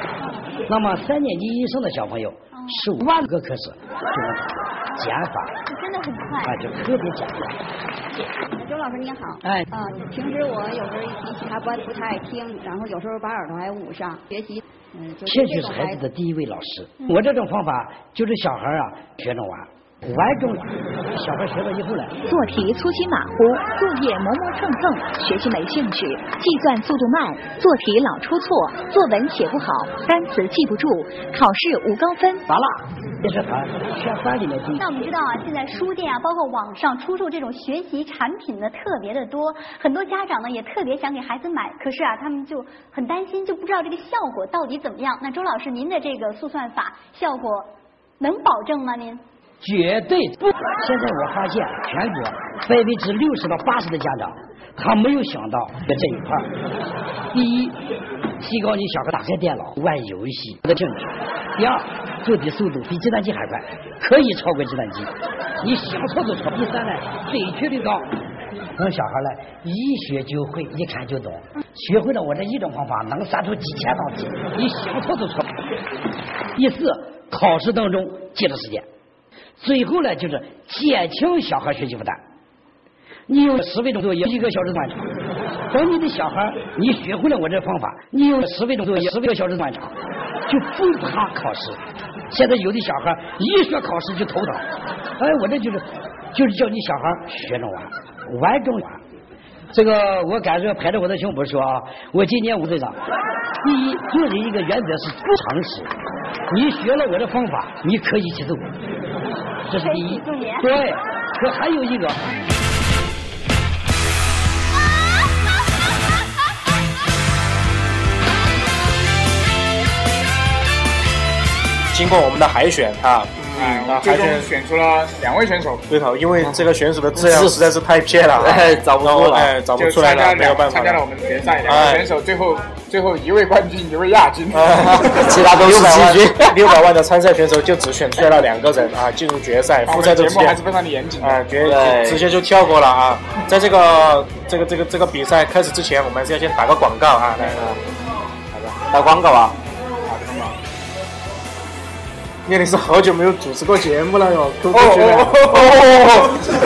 那么三年级以上的小朋友，哦十五万个课时就能掌握减法，这真的很快。啊，就特别简单。周老师您好，哎啊、平时我有时候一提他不爱不太爱听，然后有时候把耳朵还捂上，学习，嗯、就这兴趣是种孩孩子的第一位老师嗯。我这种方法就是小孩儿啊学着玩，玩中玩，小孩学了以后呢，做题粗心马虎，作业磨磨蹭蹭，学习没兴趣，计算速度慢，做题老出错，作文写不好，单词记不住，考试无高分。完了，这是他学班里面第一。那我们知道啊，现在书店啊，包括网上出售这种学习产品呢，特别的多。很多家长呢也特别想给孩子买，可是啊，他们就很担心，就不知道这个效果到底怎么样。那周老师，您的这个速算法效果能保证吗？您？绝对不。现在我发现全国百分之六十到八十的家长，他没有想到在这一块儿第一，提高你小孩打开电脑玩游戏的兴趣；第二，做题速度比计算机还快，可以超过计算机，你想超就超；第三呢，准确率高。让小孩呢一学就会，一看就懂，学会了我这一种方法，能算出几千道题，你想错就错。第四，考试当中节省时间。最后呢，就是减轻小孩学习负担。你有十分钟作业，一个小时完成。等你的小孩，你学会了我这方法，你有十分钟作业，十个小时完成，就不怕考试。现在有的小孩一学考试就头疼，哎，我这就是就是叫你小孩学着玩，玩中玩。这个我感觉拍着我的胸脯说啊，我今年五岁了。第一，做人一个原则是常识，你学了我的方法，你可以起诉我，这是第一。对，可还有一个，经过我们的海选啊，嗯，那哎最海终选选出了两位选手，对头，因为这个选手的质量实在是太偏了，哎找不出来然后哎，找不就出来参加了，没有两办法参 加了我们的决赛，两位哎选手最后最后一位冠军，一位亚军，其他都是季军。 六百万的参赛选手就只选出来了两个人啊，进入决赛，我复们赛的都哦节直目还接是非常的严谨的啊，决直接就跳过了啊。在这个这个这个这个比赛开始之前，我们还是要先打个广告啊，来啊，好吧，打广告啊。好的，那么聂律师好久没有主持过节目了哟，都哦都觉得哦哦哦哦